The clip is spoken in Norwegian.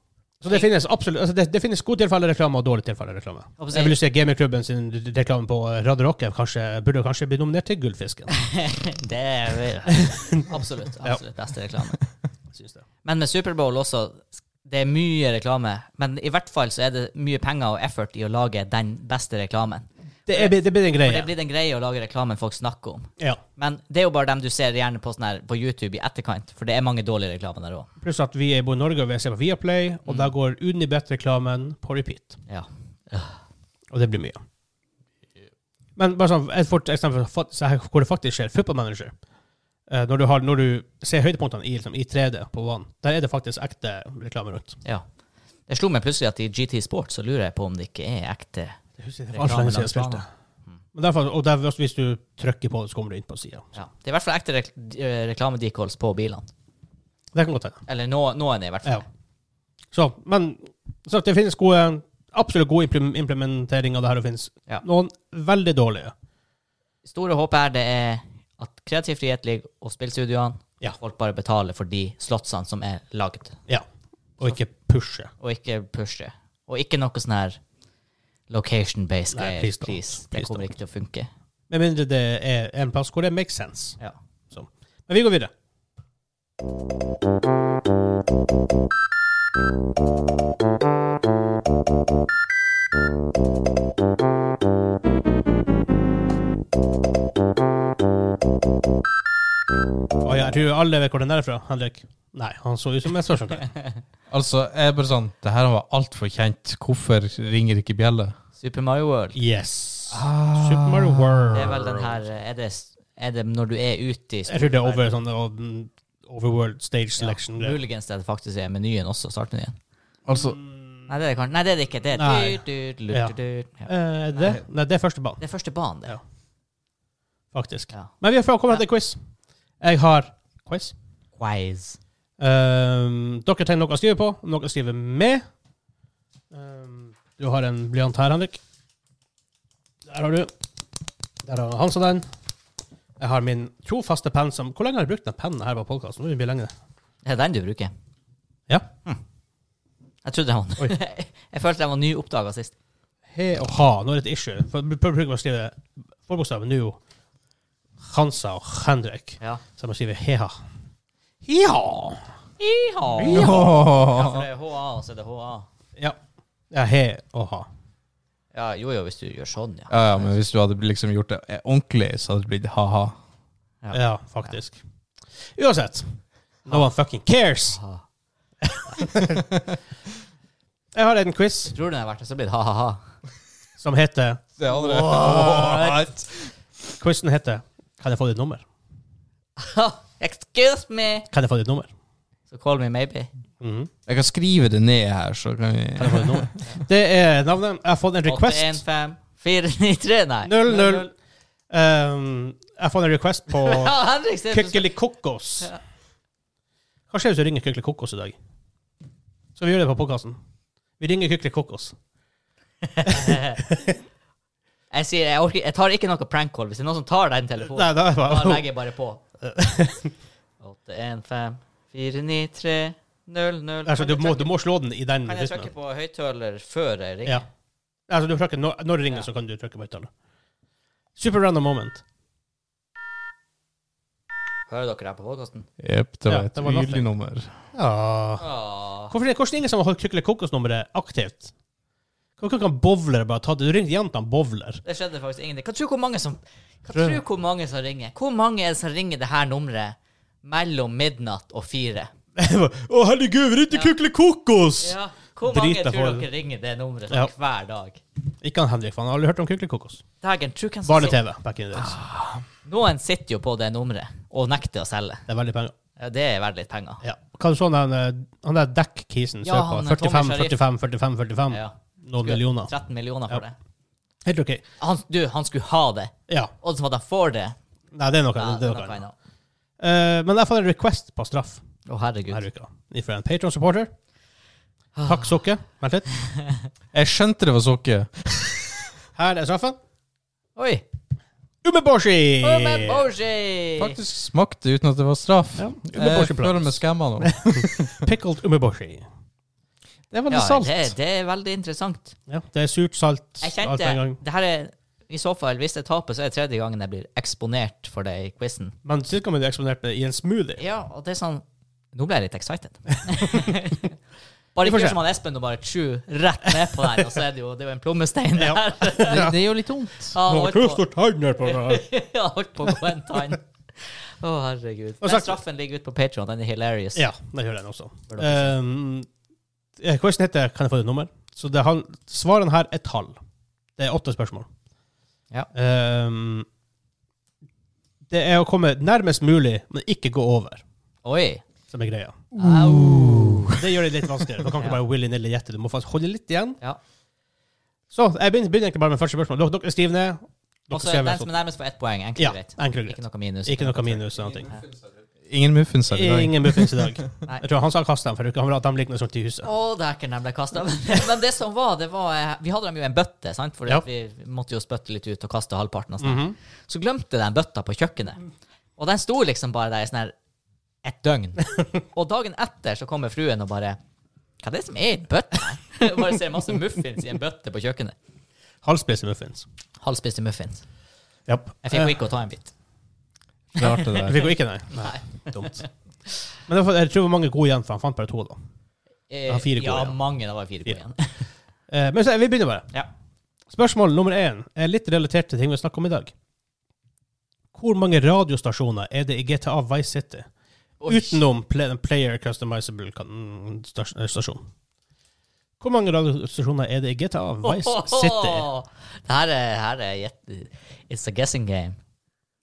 Så det finnes absolutt altså det, det finnes gode tilfeller reklame og dårlige tilfeller reklame. Hva sier- Jeg vil jo si at gamingklubben sin reklame på Radio Rock er kanskje, burde jo kanskje bli nominert til Gullfisken. Det er absolutt, absolutt beste reklame. Synes jeg. Men med Superbowl også, det er mye reklame. Men i hvert fall så er det mye penger og effort i å lage den beste reklamen. Det, er, det blir en For greie. det blir en greie å lage reklamen folk snakker om. Ja. Men det er jo bare dem du ser gjerne på, sånn her, på YouTube i etterkant, for det er mange dårlige reklamer der òg. Pluss at vi er i både Norge og vi ser på Viaplay, Mm. og der går Unibet-reklamen på repeat. Ja. Og det blir mye. Men bare sånn, et fort eksempel for- så her hvor det faktisk skjer. Football manager. Eh, når, du har, når du ser høydepunktene i, liksom, i 3D på vann, der er det faktisk ekte reklame rundt. ja. Det slo meg plutselig at i GT Sport så lurer jeg på om det ikke er ekte Det husker jeg, det var altfor reklame lenge siden jeg langs spilte. banen. Men derfor, og der, hvis du trykker på det, så kommer du inn på sida. Ja. Det er i hvert fall ekte rek- eh, reklame-decoys på bilene. Det kan godt hende. Eller nå, noen, er i hvert Ja. fall. Så, men så det finnes gode, absolutt god implem- implementering av det her. Det finnes Ja. noen veldig dårlige. Store håpet her det er at kreativ frihet ligger og spillstudioene. Ja. Folk bare betaler for de slotsene som er lagd, Ja. Og ikke pushe. og ikke pusher. Og ikke noe sånn her location-based Nei, greier. please Please, don't. Det Please kommer ikke til å funke. Med mindre det er en plass hvor det makes sense. Ja. Så. Sånn. Men vi går videre. Å ja, jeg tror alle vet hvor den er fra, Henrik. Nei, han så ut som en spørsmål. Altså, jeg er bare sånn Det her var altfor kjent. Hvorfor ringer ikke bjella? Super Mario World. Yes. Super Mario World. Det er vel den her eh, Er det, er det når du er ute i Jeg tror det er over sånn um, Overworld Stage Selection. Muligens det faktisk er menyen også, startmenyen. Altså, Nei, det er det, kanskje- nei, det, er det ikke. Det er Nei. dyrt, dyrt, Ja. dyrt, dyrt. Ja. Eh, det, nei, det er første banen, Det er første banen, det. Ja. faktisk. Ja. Men vi har kommet til quiz. Jeg har quiz. Quiz. Um, dere trenger noe å skrive på, noe å skrive med. Um, du har en blyant her, Henrik. Der har du. Der har Hansa den. Jeg har min trofaste penn som Hvor lenge har jeg brukt den pennen her på podkasten? Nå begynner det å bli lenge. Det er den du bruker. Ja. Jeg trodde den Oi. var Jeg følte den var nyoppdaga sist. He og ha. Nå er det et issue. For- Prøv prøv å skrive forbokstaven nå. Hansa og Henrik. Ja. Så jeg må skrive heha. Heha! Iha. Ja, for Åh. det er HA, og så er det HA. Ja. ja. He og ha. Ja, jo jo, hvis du gjør sånn, ja. Ja, ja, men hvis du hadde liksom gjort det eh, ordentlig, så hadde det blitt ha-ha. Ja. Ja, faktisk. Uansett. No one fucking cares. Ha. Jeg har en quiz Tror du den har vært det, så blir det ha-ha-ha. som heter Det andre What? Quizen heter Kan jeg få ditt nummer? Excuse me. Kan jeg få ditt nummer? So call me maybe. Mhm. Jeg kan skrive det ned her, så kan vi Kan jeg få ditt nummer? Det er navnet. Jeg har fått en request. 815-493, nei. 00. Um, jeg har fått en request på Ja, Henrik ser ut som Kykkeli-kokos. Hva skjer hvis vi ringer Kykkeli-kokos i dag? Skal vi gjøre det på podkasten? Vi ringer Kykkeli-kokos. Jeg sier, jeg, orker, jeg tar ikke noe prank call. Hvis det er noen som tar den telefonen, Nei, da er det da bare legger jeg bare på. 815-493-00. altså, du, må, du må slå den i den Kan jeg trykke rytmen. på høyttaler før jeg ringer? Ja. Altså, du trykker, når, når det ringer, Ja. så kan du trykke på høyttaler. Super random moment. Hører dere her på podkasten? Jepp, det Ja, var et det var nothing. nydelig nummer. Ja. Åh. Hvorfor er det hvordan er det ingen som har holdt Kykkeli Kokos-nummeret aktivt? Hvorfor kan bowlere bare ta det? Du ringte igjen til han bowler. Det skjedde faktisk ingenting. Hva tror du hvor mange som Hva tror du hvor mange som ringer? Hvor mange er det som ringer det her nummeret mellom midnatt og fire? Å, herregud, vi ringte Kykkeli Kokos! Ja, Hvor Drit mange deg tror for- dere ringer det nummeret Ja. hver dag? Ikke han Henrik, for han har aldri hørt om Kykkeli Kokos. Dagen, tror hvem som sitter. Barne-TV back in the days. Ah. Noen sitter jo på det nummeret og nekter å selge. Det er veldig penger. Ja, det er verdt litt penger. Ja. Hva så han, eh, han der Deck-kisen Ja, sør på? han er Tommy 45, Sharif. 45, 45, 45. Ja. Noen millioner. 13 millioner Ja. for det. Helt OK. Han, du, han skulle ha det. Ja. Odds for at han får det. Nei, det er noe. Ja, det er nok noe. annet. annet. Eh, men jeg fant en request på straff Å, herregud. Ah. denne uka. Fra en Patron-supporter. Takk, Sokke. Vent litt. Jeg skjønte det var sokke. Her er straffen. Oi! Umeboshi! Oh, men Boshi! Faktisk smakte uten at det var straff. Ja, jeg Umeboshi-prat. føler meg skamma nå. Pickled umeboshi. Det er Ja, veldig salt. det, det er veldig interessant. Ja, det er surt, salt, Jeg alt på en gang. kjente det her er I så fall, hvis jeg taper, så er det tredje gangen jeg blir eksponert for det i quizen. Men cirka med det eksponerte i en smoothie. Ja, og det er sånn Nå ble jeg litt excited. bare Vi får ikke se. gjør som han Espen og bare tju rett ned på der, og så er det jo, det er jo en plommestein der. Ja. Ja. Det, det er jo litt vondt. Han Nå holdt på- krysser tegner på det her. Ja, holdt på å gå en tann. Å, herregud. Og Den sagt- straffen ligger ute på Patreon Den er hilarious. Ja, det gjør den også. Bør Um, eh, Quizen heter 'Kan jeg få ditt nummer?' Så det han, svarene her er tall. Det er åtte spørsmål. Ja. Um, det er å komme nærmest mulig, men ikke gå over, Oi. som er greia. Au. Det gjør det litt vanskeligere. Du kan ikke Ja. bare willy-nilly gjette. Du må faktisk holde litt igjen. Ja. Så jeg begynner, begynner egentlig bare med første spørsmål. Dere, dere skriver ned. Dere Og så ser er hvem den som- som er nærmest på ett poeng. Enkelt Ja, og greit. enkelt og greit. Ikke noe minus. Ikke noe minus eller noe. Ingen muffins her i dag. Ingen muffins i dag. Nei. Jeg tror han sa kast dem, for han vil at de ligner sånt i huset. Å, dæken, de ble kasta. Men det som var, det var eh, Vi hadde dem jo i en bøtte, sant? Fordi Ja. at vi måtte jo spytte litt ut og kaste halvparten. Og sånn. Mhm. Så glemte jeg den bøtta på kjøkkenet. Og den sto liksom bare der i sånn her et døgn. Og dagen etter så kommer fruen og bare Hva er det som er i bøtta? Jeg bare ser masse muffins i en bøtte på kjøkkenet. Halvspisse muffins. Halvspiste muffins. Yep. Jeg fikk jo ikke å ta en bit. Rart det Du der. Eh, fikk jo ikke, nei? nei. Dumt. Men det var- jeg tror det var mange gode igjen, for han fant bare to, da. Eh, Jeg har fire ja, gode, ja. mange. Da var jeg fire gode Fire. igjen. Eh, Men så, vi begynner bare. Ja. Spørsmål nummer én er litt relatert til ting vi snakker om i dag. Hvor mange radiostasjoner er det i GTA Vice City? Oi. Utenom pla- den player customizable kan- stas- eh, stasjon. Hvor mange radiostasjoner er det i GTA Vice City? Ohoho! Det her er, her er gjett- It's a guessing game.